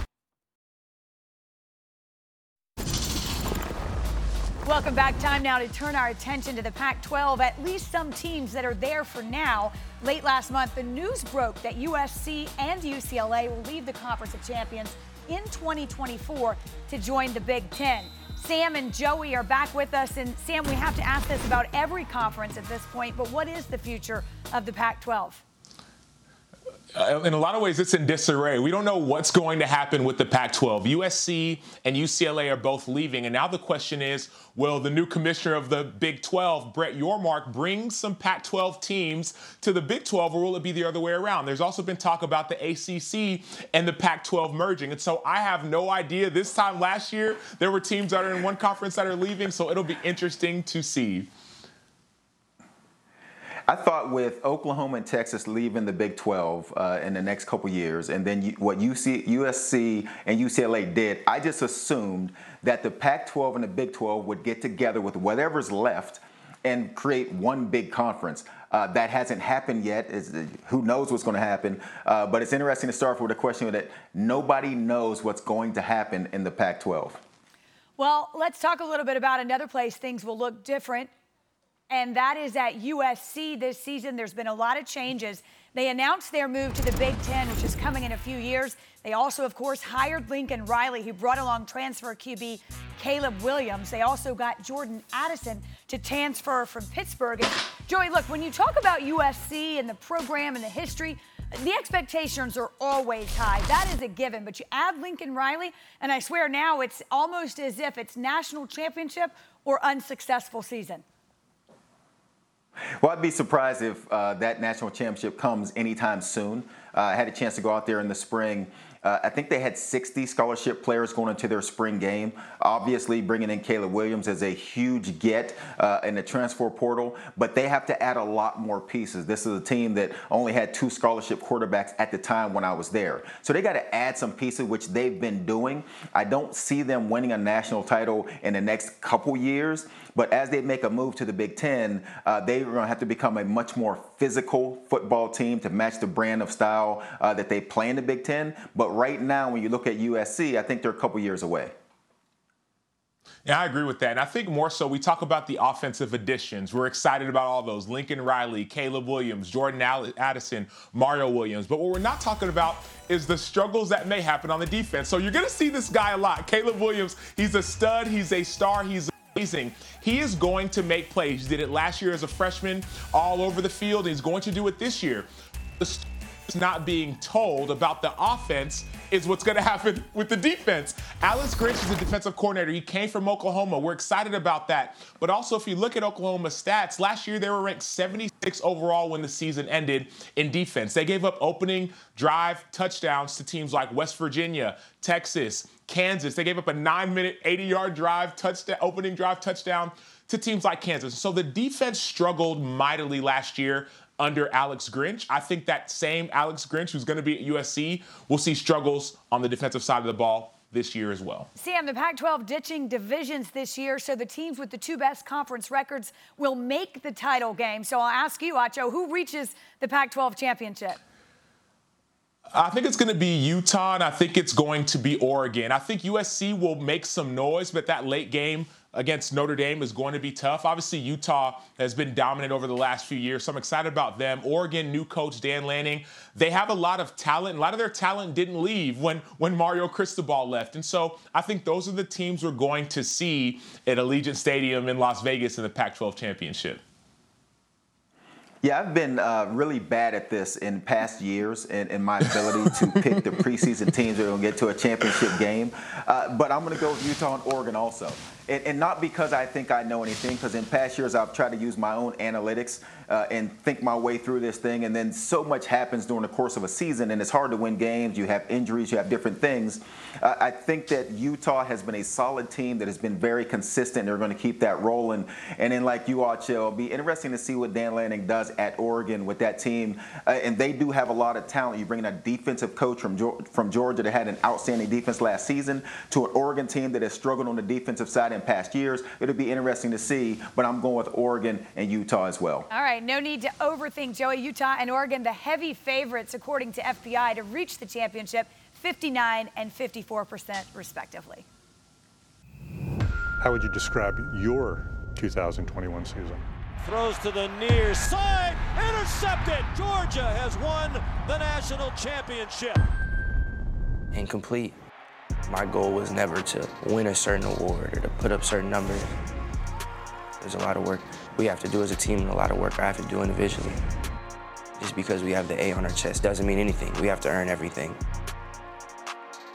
Welcome back. Time now to turn our attention to the Pac 12. At least some teams that are there for now. Late last month, the news broke that USC and UCLA will leave the Conference of Champions in 2024 to join the Big Ten. Sam and Joey are back with us. And Sam, we have to ask this about every conference at this point, but what is the future of the Pac 12? Uh, in a lot of ways, it's in disarray. We don't know what's going to happen with the Pac 12. USC and UCLA are both leaving. And now the question is will the new commissioner of the Big 12, Brett Yormark, bring some Pac 12 teams to the Big 12, or will it be the other way around? There's also been talk about the ACC and the Pac 12 merging. And so I have no idea. This time last year, there were teams that are in one conference that are leaving. So it'll be interesting to see. I thought with Oklahoma and Texas leaving the Big 12 uh, in the next couple years, and then you, what UC, USC and UCLA did, I just assumed that the Pac-12 and the Big 12 would get together with whatever's left and create one big conference. Uh, that hasn't happened yet. It's, who knows what's going to happen? Uh, but it's interesting to start with a question that nobody knows what's going to happen in the Pac-12. Well, let's talk a little bit about another place things will look different and that is at USC this season. There's been a lot of changes. They announced their move to the Big Ten, which is coming in a few years. They also, of course, hired Lincoln Riley, who brought along transfer QB Caleb Williams. They also got Jordan Addison to transfer from Pittsburgh. And Joey, look, when you talk about USC and the program and the history, the expectations are always high. That is a given. But you add Lincoln Riley, and I swear now it's almost as if it's national championship or unsuccessful season. Well, I'd be surprised if uh, that national championship comes anytime soon. Uh, I had a chance to go out there in the spring uh, I think they had 60 scholarship players going into their spring game. Obviously, bringing in Caleb Williams is a huge get uh, in the transfer portal, but they have to add a lot more pieces. This is a team that only had two scholarship quarterbacks at the time when I was there. So they got to add some pieces, which they've been doing. I don't see them winning a national title in the next couple years, but as they make a move to the Big Ten, uh, they're going to have to become a much more physical football team to match the brand of style uh, that they play in the Big Ten. But right now, when you look at USC, I think they're a couple years away. Yeah, I agree with that. And I think more so, we talk about the offensive additions. We're excited about all those Lincoln Riley, Caleb Williams, Jordan Addison, Mario Williams. But what we're not talking about is the struggles that may happen on the defense. So you're going to see this guy a lot. Caleb Williams, he's a stud, he's a star, he's amazing. He is going to make plays. He did it last year as a freshman all over the field. He's going to do it this year. The story not being told about the offense is what's going to happen with the defense. Alex Grinch is a defensive coordinator. He came from Oklahoma. We're excited about that. But also, if you look at Oklahoma's stats, last year they were ranked 76 overall when the season ended in defense. They gave up opening drive touchdowns to teams like West Virginia, Texas, Kansas. They gave up a nine minute, 80 yard drive touchdown, opening drive touchdown to teams like Kansas. So the defense struggled mightily last year under Alex Grinch. I think that same Alex Grinch, who's going to be at USC, will see struggles on the defensive side of the ball this year as well. Sam, the Pac 12 ditching divisions this year, so the teams with the two best conference records will make the title game. So I'll ask you, Acho, who reaches the Pac 12 championship? I think it's going to be Utah, and I think it's going to be Oregon. I think USC will make some noise, but that late game against Notre Dame is going to be tough. Obviously, Utah has been dominant over the last few years, so I'm excited about them. Oregon, new coach Dan Lanning, they have a lot of talent. A lot of their talent didn't leave when, when Mario Cristobal left. And so I think those are the teams we're going to see at Allegiant Stadium in Las Vegas in the Pac 12 championship. Yeah, I've been uh, really bad at this in past years in, in my ability to pick the preseason teams that are going to get to a championship game. Uh, but I'm going to go with Utah and Oregon also and, and, not because I think I know anything, because in past years I've tried to use my own analytics uh, and think my way through this thing, and then so much happens during the course of a season, and it's hard to win games. You have injuries, you have different things. Uh, I think that Utah has been a solid team that has been very consistent. They're going to keep that rolling, and then like you all, Chill, it'll be interesting to see what Dan Lanning does at Oregon with that team, uh, and they do have a lot of talent. You bring in a defensive coach from from Georgia that had an outstanding defense last season to an Oregon team that has struggled on the defensive side in past years. It'll be interesting to see, but I'm going with Oregon and Utah as well. All right, no need to overthink, Joey. Utah and Oregon, the heavy favorites, according to FPI, to reach the championship, 59 and 54 percent, respectively. How would you describe your 2021 season? Throws to the near side, intercepted. Georgia has won the national championship. Incomplete my goal was never to win a certain award or to put up certain numbers. There's a lot of work we have to do as a team and a lot of work I have to do individually. Just because we have the A on our chest doesn't mean anything. We have to earn everything.